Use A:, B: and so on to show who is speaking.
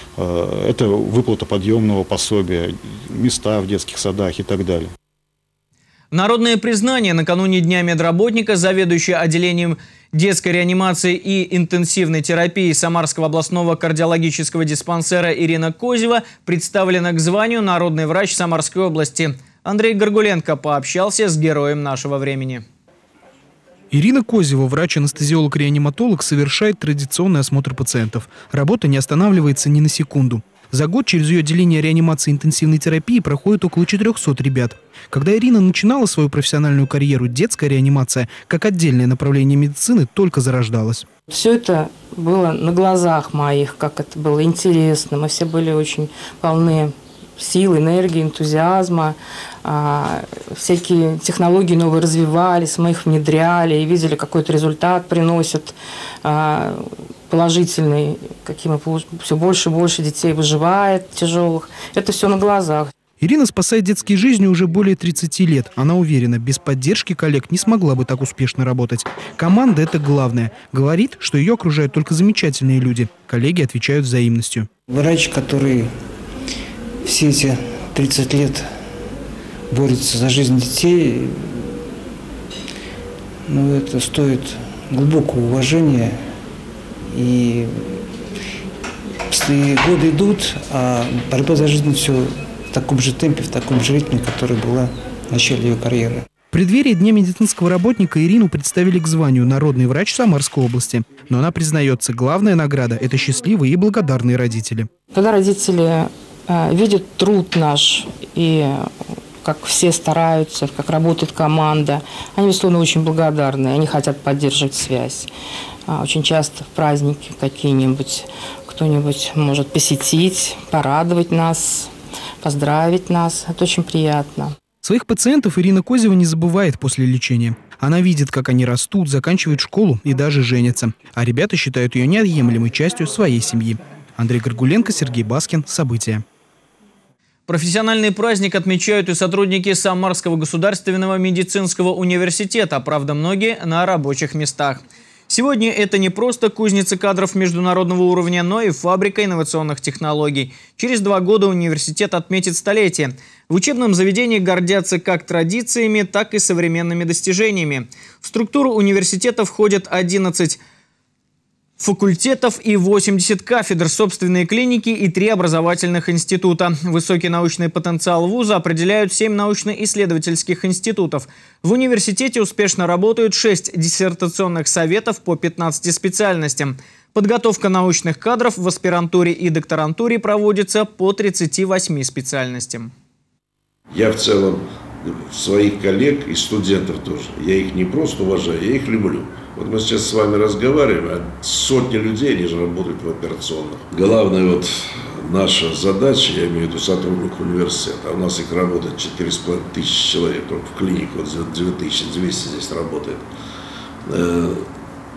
A: э, это выплата подъемного пособия, места в детских садах и так далее.
B: Народное признание накануне Дня медработника, заведующая отделением детской реанимации и интенсивной терапии Самарского областного кардиологического диспансера Ирина Козева представлена к званию народный врач Самарской области. Андрей Горгуленко пообщался с героем нашего времени.
C: Ирина Козева, врач-анестезиолог-реаниматолог, совершает традиционный осмотр пациентов. Работа не останавливается ни на секунду. За год через ее отделение реанимации и интенсивной терапии проходит около 400 ребят. Когда Ирина начинала свою профессиональную карьеру, детская реанимация, как отдельное направление медицины, только зарождалась.
D: Все это было на глазах моих, как это было интересно. Мы все были очень полны сил, энергии, энтузиазма. А, всякие технологии новые развивались, мы их внедряли и видели, какой-то результат приносят а, положительный, каким мы все больше и больше детей выживает тяжелых. Это все на глазах.
C: Ирина спасает детские жизни уже более 30 лет. Она уверена, без поддержки коллег не смогла бы так успешно работать. Команда – это главное. Говорит, что ее окружают только замечательные люди. Коллеги отвечают взаимностью.
E: Врач, который все эти 30 лет борется за жизнь детей, ну, это стоит глубокого уважения. И годы идут, а борьба за жизнь все в таком же темпе, в таком же ритме, который была в начале ее карьеры.
C: В преддверии Дня медицинского работника Ирину представили к званию народный врач Самарской области. Но она признается, главная награда – это счастливые и благодарные родители.
D: Когда родители видят труд наш и как все стараются, как работает команда. Они, безусловно, очень благодарны, они хотят поддерживать связь. А, очень часто в праздники какие-нибудь кто-нибудь может посетить, порадовать нас, поздравить нас. Это очень приятно.
C: Своих пациентов Ирина Козева не забывает после лечения. Она видит, как они растут, заканчивают школу и даже женятся. А ребята считают ее неотъемлемой частью своей семьи. Андрей Горгуленко, Сергей Баскин. События.
B: Профессиональный праздник отмечают и сотрудники Самарского государственного медицинского университета, правда многие на рабочих местах. Сегодня это не просто кузница кадров международного уровня, но и фабрика инновационных технологий. Через два года университет отметит столетие. В учебном заведении гордятся как традициями, так и современными достижениями. В структуру университета входят 11 факультетов и 80 кафедр, собственные клиники и три образовательных института. Высокий научный потенциал вуза определяют 7 научно-исследовательских институтов. В университете успешно работают 6 диссертационных советов по 15 специальностям. Подготовка научных кадров в аспирантуре и докторантуре проводится по 38 специальностям.
F: Я в целом своих коллег и студентов тоже, я их не просто уважаю, я их люблю. Вот мы сейчас с вами разговариваем, а сотни людей, они же работают в операционных. Главная вот наша задача, я имею в виду сотрудников университета, а у нас их работает 4,5 тысячи человек, только в клинике вот 2200 здесь работает. Э,